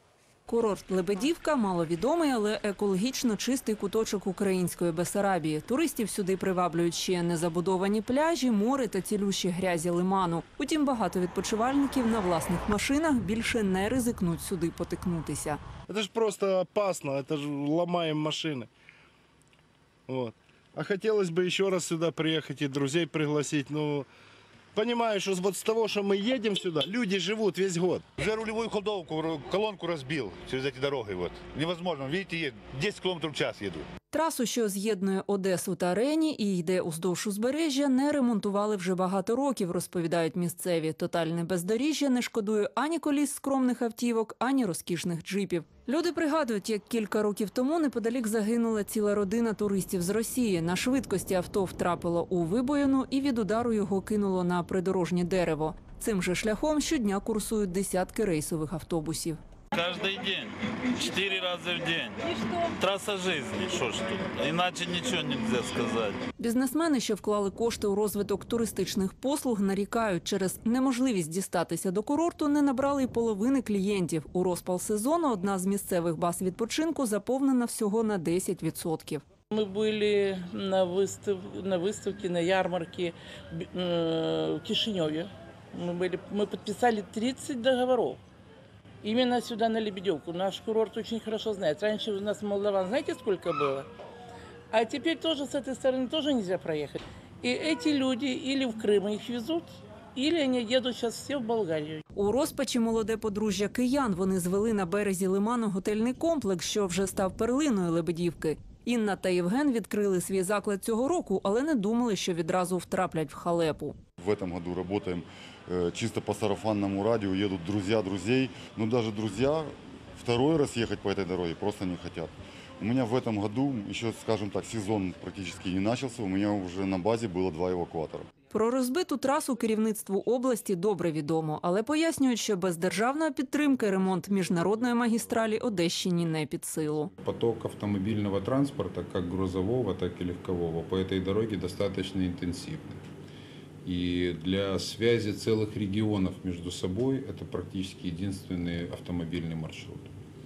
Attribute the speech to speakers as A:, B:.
A: Курорт Лебедівка маловідомий, але екологічно чистий куточок української Бесарабії. Туристів сюди приваблюють ще незабудовані пляжі, море та цілющі грязі лиману. Утім, багато відпочивальників на власних машинах більше не ризикнуть сюди потикнутися.
B: Це ж просто опасно, це ж ламаємо машини. А хотілося б ще раз сюди приїхати, і друзів пригласити. Ну, понимаю, что вот с того, что мы едем сюда, люди живут весь год.
C: Уже рулевую ходовку, колонку разбил через эти дороги. Вот. Невозможно. Видите, е- 10 км в час еду.
A: Трасу, що з'єднує Одесу та Рені і йде уздовж узбережжя, не ремонтували вже багато років, розповідають місцеві. Тотальне бездоріжжя не шкодує ані коліс скромних автівок, ані розкішних джипів. Люди пригадують, як кілька років тому неподалік загинула ціла родина туристів з Росії. На швидкості авто втрапило у вибоїну і від удару його кинуло на придорожнє дерево. Цим же шляхом щодня курсують десятки рейсових автобусів.
D: Каждый день, четыре раза в день. Траса жизни, що ж тут, іначе нічого не можна сказати.
A: Бізнесмени, що вклали кошти у розвиток туристичних послуг, нарікають через неможливість дістатися до курорту, не набрали й половини клієнтів. У розпал сезону одна з місцевих баз відпочинку заповнена всього на 10%.
E: Ми були на, вистав на выставке, на ярмарке в Кишиневе. ми были... Мы подписали 30 договоров. Именно сюда, на Лебедевку. Наш курорт очень хорошо знает. Раньше у нас молдаван, знаете, сколько было? А теперь тоже с этой стороны тоже нельзя проехать. И эти люди или в Крым их везут, Ілі вони їдуть зараз всі в Болгарію.
A: У розпачі молоде подружжя киян вони звели на березі лиману готельний комплекс, що вже став перлиною Лебедівки. Інна та Євген відкрили свій заклад цього року, але не думали, що відразу втраплять в халепу.
F: В этом році працюємо э, чисто по сарафанному радіо, їдуть друзі, друзі. но ну, даже друзья второй раз їхати по цій дорозі просто не хочуть. У мене в цьому році, еще, скажем так, сезон практично не почався, у мене вже на базі було два евакуатори.
A: Про розбиту трасу керівництву області добре відомо, але пояснюють, що без державної підтримки ремонт міжнародної магістралі Одещині не під силу.
G: Поток автомобільного транспорту, як грузового, так і легкового, по цій дорозі достатньо інтенсивний. И для связи цілих регіонів між собою це практично єдиний автомобільний маршрут.